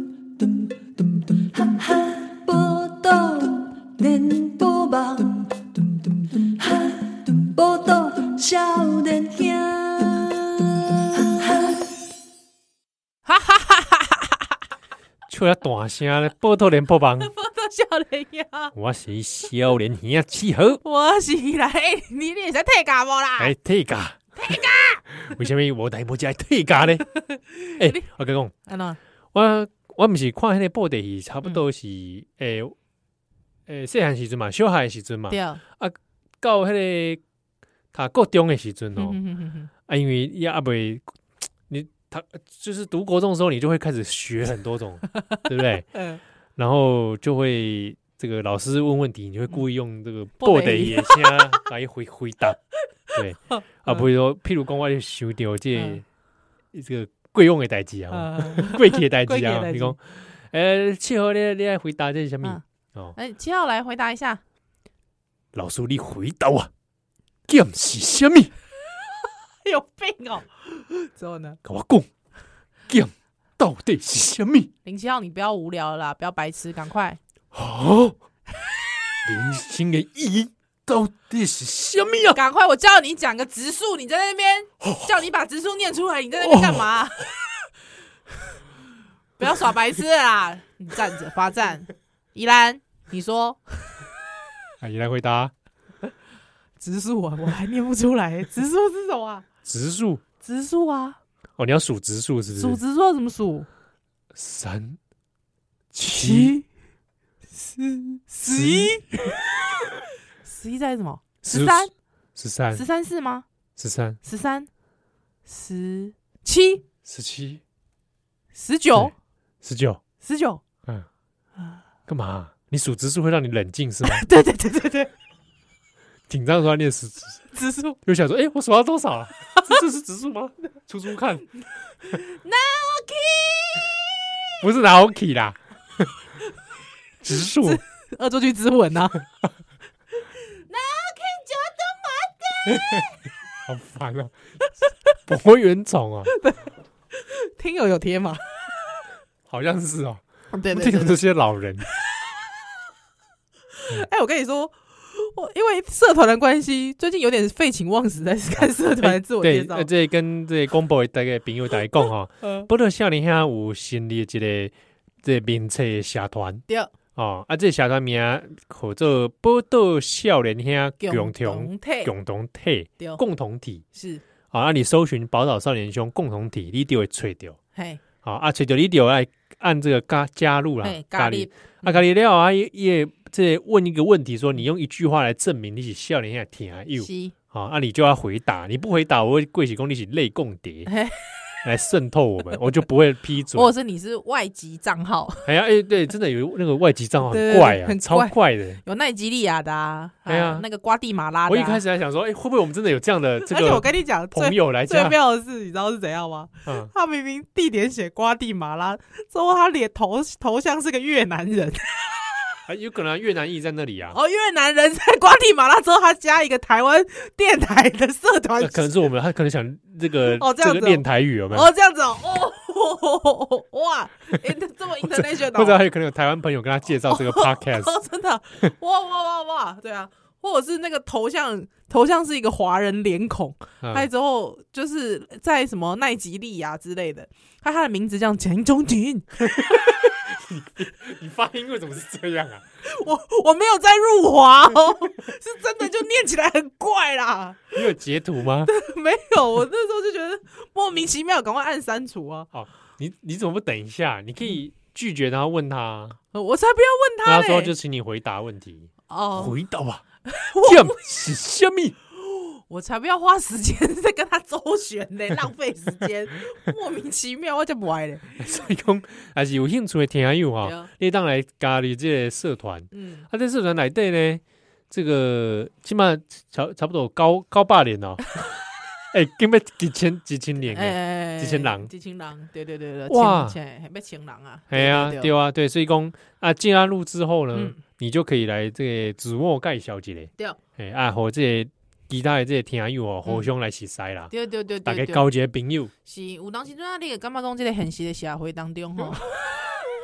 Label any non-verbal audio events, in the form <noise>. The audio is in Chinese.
报道连波网，报道少年兄。笑了啊大声咧，报道连播 <laughs> 网，我都少年呀，我是少年兄啊志豪，我是来， <laughs> 欸你你会使退假无啦？来哎退假，退 <laughs> 假，为什么我台无只爱退假 <laughs> 呢？诶、我跟你讲，安怎？我我毋是看迄个报地是差不多是嗯诶诶，细、汉时阵嘛，小孩的时阵嘛，对，嗯到迄、个读高中的时阵哦，嗯嗯嗯嗯啊，因为也阿未你 <coughs> 他就是读国中的时候，你就会开始学很多 <laughs> 种，对不对？嗯，然后就会这个老师问问题，你会故意用这个嗯报报的的语眼瞎来回回答， <laughs> 对啊，嗯不是说，譬如讲我就想到这嗯这个贵用的代志啊，嗯贵气的代 <laughs> 志过去的啊，代你志讲，呃，契合你你爱回答这是什么嗯？哦，哎，七号来回答一下，老师你回答我，剑是什么？ <laughs> 有病哦！之后呢，跟我讲，剑到底是什么？林七号，你不要无聊了啦，不要白痴，赶快！哦， <laughs> 人生的意义到底是什么呀、赶快！我叫你讲个植树，你在那边叫你把植树念出来，你在那边干嘛？ <laughs> 不要耍白痴了啦！你站着罚站。依兰，你说啊？你来回答，植树啊，我还念不出来，植树是什么啊？植树植树啊，哦，你要数植树是不是？数植树要怎么数？三七四十一，十一在什么？十三，十三十三是吗？十三十三，十七，十七十九，十九，十九。嗯，干嘛啊、你数植树会让你冷静是 <laughs> 吗？对对对对对，紧张的时候要念十，植树。又想说，哎、我数到多少啊？ <laughs> 这这是植树吗？出出看，不是拿 OK 啦， <laughs> 植树恶作剧之吻呐、啊。好烦 <laughs> 啊，博原种啊，听友有贴吗？好像是哦，对对这对个对，这些老人，哎、我跟你说，我因为社团的关系，最近有点废寝忘食，在看社 <laughs> 团的自我介对，绍呃，。这跟这公布大概朋友大家讲 <laughs> 哈。呃，不过少年兄有成立一个这个名册的社团对，哦，啊，这个社团名叫做“报道少年兄共同体共同体对”共同体是，啊，啊，你搜寻“宝岛少年兄共同体”，你就会找到嘿，啊，啊，找到你就要按这个加加入啦嘿，加入啊，咖喱料啊，也也这问一个问题，说你用一句话来证明你是少年兄听友是，啊，那你就要回答，你不回答，我会跪起公你是类共谍 <laughs> 嘿来渗透我们，我就不会批准。或者是你是外籍账号，哎呀，哎，对，真的有那个外籍账号对很对怪对啊，很超怪怪的。有奈及利亚的啊，哎呀啊那个瓜地马拉的、啊。我一开，始还想说，哎，会不会我们真的有这样的这而且我个跟你讲，朋最友来最加？妙的是，你知道是怎样吗？嗯，他明明地点写瓜地马拉，之后他脸头头像是个越南 <laughs> 人。啊有可能啊越南裔在那里啊，哦，越南人在瓜地马拉之后，他加一个台湾电台的社团那，可能是我们他可能想这个哦这这样个子哦练台语有没有？哦，这样子哦，哦，哇，欸、这么 international，或者还有可能有台湾朋友跟他介绍这个 podcast，哦，真的，哇哇哇哇，对啊，或者是那个头像，头像是一个华人脸孔，还有嗯之后就是在什么奈及利亚之类的，他他的名字叫钱钟情，你发音为什么是这样啊？ <laughs> 我我没有在入华哦， <laughs> 是真的就念起来很怪啦， <laughs> 你有截图吗？没有，我那时候就觉得莫名其妙，赶快按删除啊。你你怎么不等一下？你可以拒绝他，问他啊，呃我才不要问他他嘞！说就请你回答问题，哦，回答啊，这我样是虾米？我才不要花时间在跟他周旋 <laughs> 嘞，浪费时间，莫名其妙我就不爱嘞。所以讲，还是有兴趣的听友对啊啊，你当来加入这个社团，嗯，啊，这社团内底呢，这个起码差差不多有高高八年 <laughs> 哦，哎、根本几千几千年哎，哎，一千人几千人，对对对对，哇千千被千人啊，哎呀，对对啊，对，所以讲啊，进安路之后呢，嗯，你就可以来这个紫沃盖小姐嘞，对哎啊，和这个其他的这些听友哦，嗯互相来熟悉啦，对对嗯对大对概对，交一个朋友，是有当时阵啊，你会感觉讲即个现实的社会当中嗯吼，